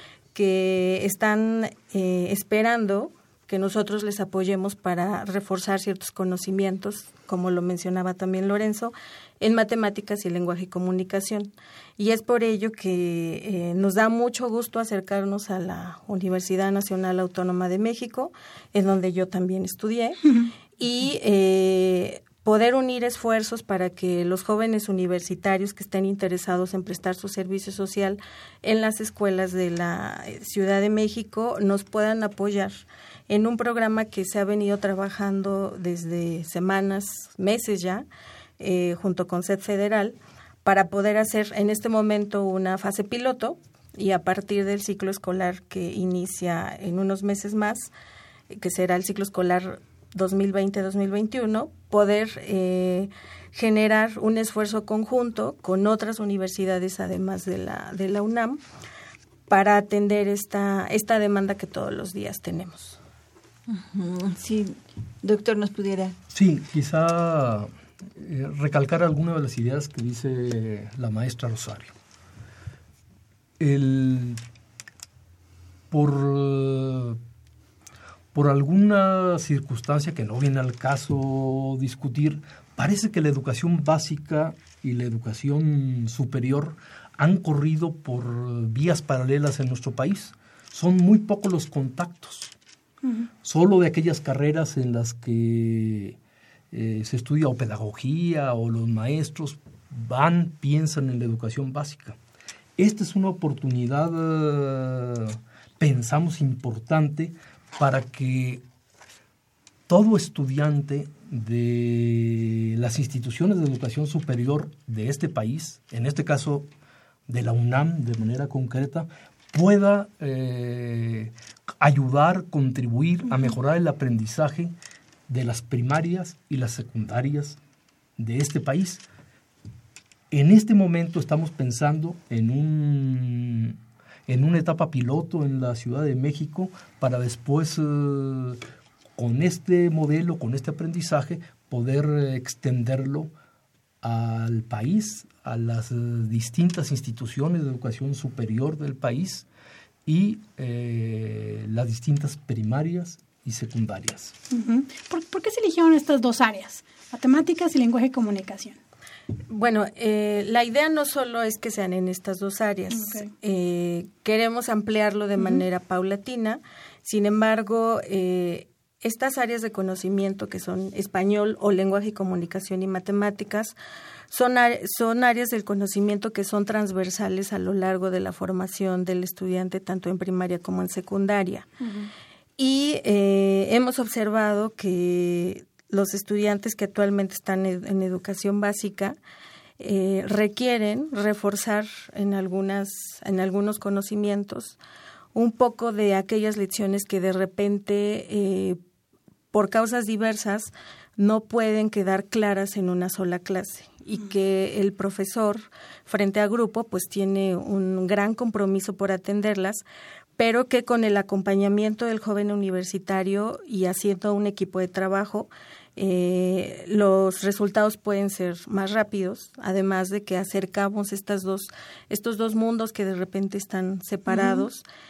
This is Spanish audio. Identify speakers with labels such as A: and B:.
A: que están eh, esperando que nosotros les apoyemos para reforzar ciertos conocimientos, como lo mencionaba también Lorenzo, en matemáticas y lenguaje y comunicación. Y es por ello que eh, nos da mucho gusto acercarnos a la Universidad Nacional Autónoma de México, en donde yo también estudié, y eh, poder unir esfuerzos para que los jóvenes universitarios que estén interesados en prestar su servicio social en las escuelas de la eh, Ciudad de México nos puedan apoyar en un programa que se ha venido trabajando desde semanas, meses ya, eh, junto con SED Federal, para poder hacer en este momento una fase piloto y a partir del ciclo escolar que inicia en unos meses más, que será el ciclo escolar 2020-2021, poder eh, generar un esfuerzo conjunto con otras universidades, además de la, de la UNAM, para atender esta, esta demanda que todos los días tenemos.
B: Sí, doctor, nos pudiera.
C: Sí, quizá eh, recalcar algunas de las ideas que dice la maestra Rosario. El, por por alguna circunstancia que no viene al caso discutir, parece que la educación básica y la educación superior han corrido por vías paralelas en nuestro país. Son muy pocos los contactos, solo de aquellas carreras en las que eh, se estudia o pedagogía o los maestros van, piensan en la educación básica. Esta es una oportunidad, eh, pensamos, importante para que todo estudiante de las instituciones de educación superior de este país, en este caso de la UNAM de manera concreta, pueda eh, ayudar, contribuir a mejorar el aprendizaje de las primarias y las secundarias de este país. En este momento estamos pensando en un en una etapa piloto en la Ciudad de México para después eh, con este modelo, con este aprendizaje, poder extenderlo al país, a las eh, distintas instituciones de educación superior del país y eh, las distintas primarias y secundarias.
D: ¿Por, qué se eligieron estas dos áreas, matemáticas y lenguaje y comunicación?
A: Bueno, eh, la idea no solo es que sean en estas dos áreas, queremos ampliarlo de manera paulatina, sin embargo, estas áreas de conocimiento que son español o lenguaje y comunicación y matemáticas son, son áreas del conocimiento que son transversales a lo largo de la formación del estudiante tanto en primaria como en secundaria. Y eh, hemos observado que los estudiantes que actualmente están en educación básica eh, requieren reforzar en algunas en algunos conocimientos un poco de aquellas lecciones que de repente eh, por causas diversas no pueden quedar claras en una sola clase y que el profesor frente a grupo pues tiene un gran compromiso por atenderlas, pero que con el acompañamiento del joven universitario y haciendo un equipo de trabajo, eh, los resultados pueden ser más rápidos, además de que acercamos estas dos, estos dos mundos que de repente están separados.